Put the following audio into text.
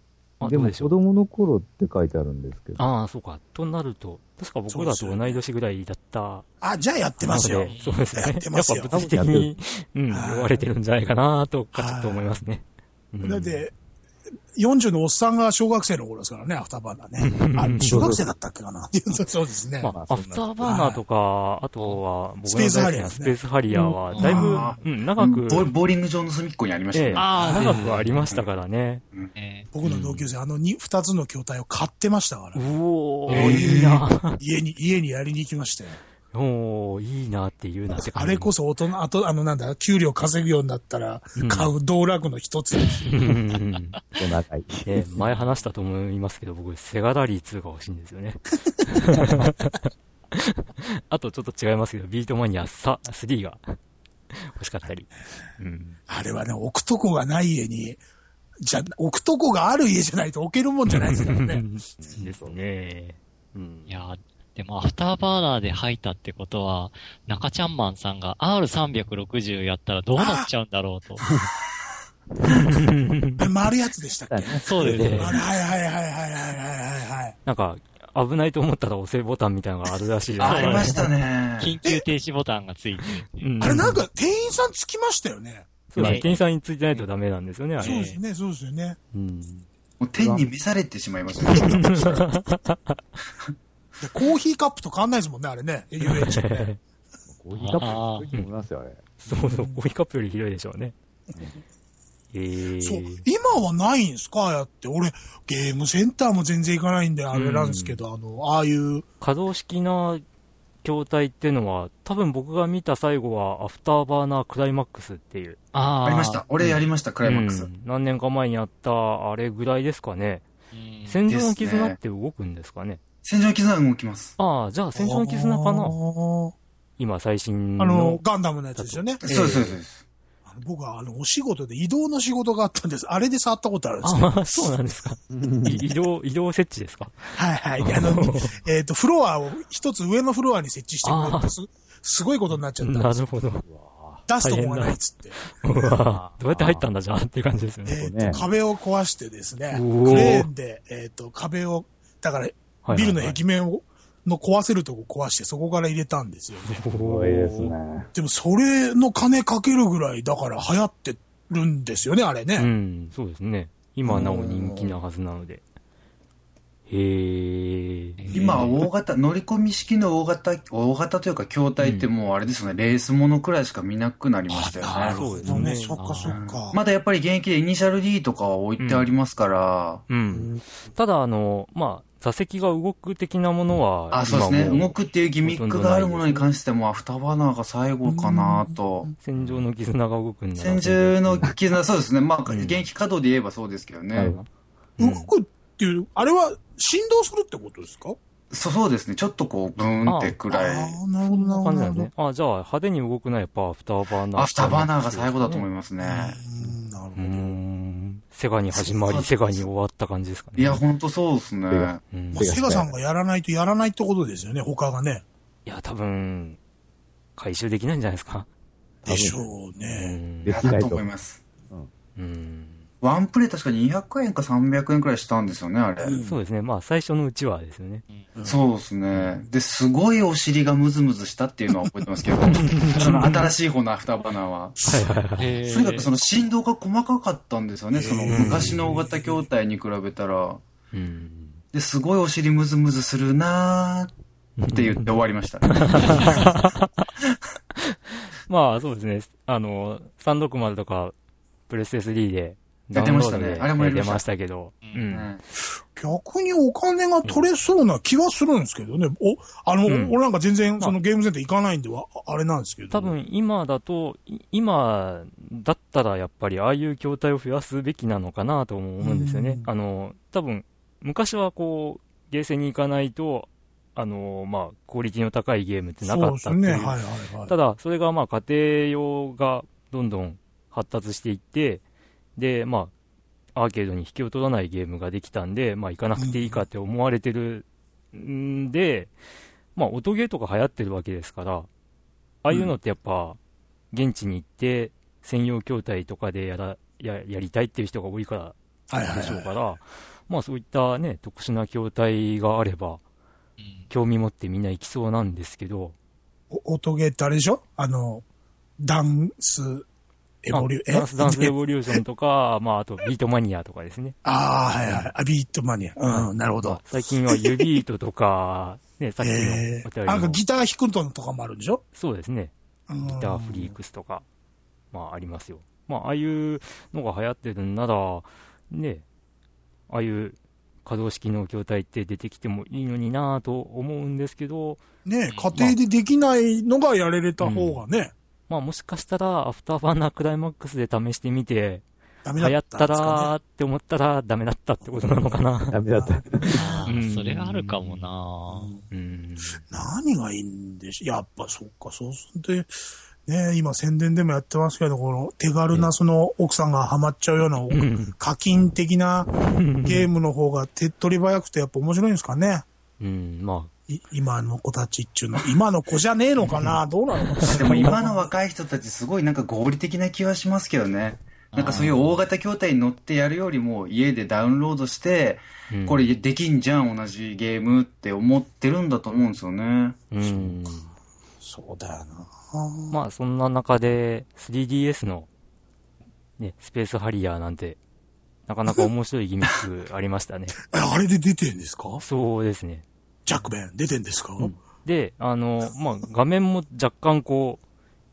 あでどうもでしょ子う供の頃って書いてあるんですけど。ああ、そうか。となると、確か僕らと同い年ぐらいだったあ、じゃあやってなまのすで、よ。そうですね。やってますよやっぱ物理的に、うん、 はい言われてるんじゃないかなとか、ちょっと思いますね。うんだっ、て、40のおっさんが小学生の頃ですからね、アフターバーナーね。あ、中学生だったっけかなそうですね。ままあ、あアフターバーナーとか、あとは、僕スのペー大スハリ好きアーなですねスペースハリアーは、だいぶあ、うん、長く、ボボーリング場の隅っこにありましえたよえ、ね。あー長くありましたからね。え僕の同級生、あのに二つの筐体を買ってましたかうら、おえー、えいいな。家に、家にやりに行きましたよ。おー、いいなっていうなって感あじ。れこそ大人、あと、あの、なんだ、給料稼ぐようになったら、買う道楽の一つですよ。うんうんうんお腹い。 ね前話したと思いますけど、僕、セガラリー2が欲しいんですよ ね。 あとちょっと違いますけど、ビートマニアさ3が欲しかったり。うんあれはね、置くとこがない家に、じゃ、置くとこがある家じゃないと置けるもんじゃないですからね。ですね。うんーいやーでも、アフターバーナーで吐いたってことは、中ちゃんマンさんが R360 やったらどうなっちゃうんだろうと。あれ丸いやつでしたっけ そうですええね。あれ、はいはいはいはいはいはいはい。なんか、危ないと思ったら押せボタンみたいなのがあるらしいですあありましたね。緊急停止ボタンがついてる。うんあれなんか店員さんつきましたよね。そうですね。店員さんについてないとダメなんですよね、あそうでれ。すね、そうですよね。うんもう天に召されてしまいましたね。でコーヒーカップと変わんないですもんね、あれね。遊園地のね。コーヒーカップ、コーヒー飲みますよ、あれ。そうそう、コーヒーカップよりひどいでしょうね。えーそう。今はないんですかああやって。俺、ゲームセンターも全然行かないんで、あれなんですけど、あの、ああいう、可動式な筐体っていうのは、多分僕が見た最後は、アフターバーナークライマックスっていう、あーありまし。た。俺やりました、クライマックス。うん何年か前にあった、あれぐらいですかね。うん戦場の絆って動くんですかね。戦場絆動きます。ああ、じゃあ戦場の絆かあな。ー今、最新の。あの、ガンダムのやつですよね。そうです、そうですそうです。あの僕は、あの、お仕事で移動の仕事があったんです。あれで触ったことあるんですよ。ああ、 そうなんですか。い移動、移動設置ですか。はいはい。あの、えっと、フロアを一つ上のフロアに設置してくれってす、すごいことになっちゃったんなでするほど。出すとこがないっつって。うわどうやって入ったんだじゃんっていう感じですよね。えーとね壁を壊してですね、クうおーレーンで、えー、と壁を、だから、はいはいはいビルの壁面を、の壊せるとこ壊して、そこから入れたんですよね。すすごいですね。。でも、それの金かけるぐらい、だから流行ってるんですよね、あれね。うん、そうですね。今なお人気なはずなので。へえ。今、大型、乗り込み式の大型、大型というか筐体ってもうあれですよね、レースものくらいしか見なくなりましたよね。なるほそどうね。ですねそっかそっか。まだやっぱり現役でイニシャル D とかは置いてありますから、う。うんんただ、あの、まあ、座席が動く的なものは、あ、そうで今すね。も動くっていうギミックがあるものに関しても、アフターバーナーが最後かなと。戦場の絆が動くんだな先住の絆、そうですね。まあ、うん現役稼働で言えばそうですけどなるねほ。どうん動くっていう、あれは振動するってことですかそうそうですね。ちょっとこう、ブーンってくらい。ああ、なるほど、な感るほじどなんですね。。あ、じゃあ、派手に動くのはやっぱアフターバーナー。アフターバーナーが最後だと思いまますね。うんなるほうーど。ん。セガに始まり、セガに終わった感じですかね。いや、ほんとそうですね。うん、まあ、セガさんがやらないとやらないってことですよね、他がね。いや、多分、回収できないんじゃないですか。でしょううね。んいで。やだと思います。うん。ワンプレイ確か200円か300円くらいしたんですよね、あれ。うんそうですね。まあ、最初のうちはですよね。そうですね。で、すごいお尻がムズムズしたっていうのは覚えてますけど、 その新しい方のアフターバーナーは。へとにかくその、の振動が細かかったんですよね、その昔の大型筐体に比べたら。うん。で、すごいお尻ムズムズするなーって言って終わりま した。まあ、そうですね。あの、360とか、プレステ3で、やってましたねダウンロードであれもやりま出したましたけど。うん。ね逆にお金が取れそうな気はするんですけどね。お、あの、うん俺なんか全然そのゲームセンター行かないんでは、ああれなんですけど。多分、今だと、い今だったらやっぱり、ああいう筐体を増やすべきなのかなとも思うんですよねう。んあの、多分、昔はこう、ゲーセンに行かないと、あの、まあ、クオリティの高いゲームってなかったそっうてですね。いはいうはいはい。ただ、それがまあ家庭用がどんどん発達していって、で、まあ、アーケードに引けを取らないゲームができたんで、まあ、行かなくていいかって思われてるんで、まあ、音ゲーとか流行ってるわけですから、ああいうのってやっぱ、現地に行って、専用筐体とかでやらややりたいっていう人が多いからはいはいでしょうはから、まあ、そういったね、特殊な筐体があれば、うん興味持ってみんな行きそうなんですけど、い。お音ゲーってあれでしょあの、ダンス、エボリュあダンスダンスエボリューションとか、 まあ、あとビートマニアとかですね。ああ、はいはい。あ、ビートマニア。うん、なるほど。最近はユビートとか、ね、さっきのおええ便りなんかの、ギター弾くんとかもあるんでしょそうですね、ギギターフリークスとか、まあ、ありますよ。まあ、ああいうのが流行ってるんなら、ね、ああいう可動式の筐体って出てきてもいいのになぁと思うんですけど、ね家庭でできないのがやれれた方がね、まあ、もしかしたら、アフターバーナークライマックスで試してみて、ダ流メ行だっったたんですからーって思ったら、ダメだったってことなのかな。ダメ だった。あうーんそれがあるかもなうん。ね。何がいいんでしょやっぱそっか、そうすると、ね今宣伝でもやってますけど、この手軽なその奥さんがハマっちゃうようなうん課金的なゲームの方が手っ取り早くてやっぱ面白いんですかね。うん、まあ、い今の子たちっていうの、今の子じゃねえのかなどうなのかなでも今の若い人たちすごいなんか合理的な気はしますけどね。なんかそういう大型筐体に乗ってやるよりも家でダウンロードして、うんこれできんじゃん同じゲームって思ってるんだと思うんですよね。うん。そうだよな。まあ、そんな中で、3DS の、ね、スペースハリアーなんて、なかなか面白いギミックありま したね。えあれで出てんですかそうですね。ジャックベン出てんですか、で、あの、まあ、画面も若干こ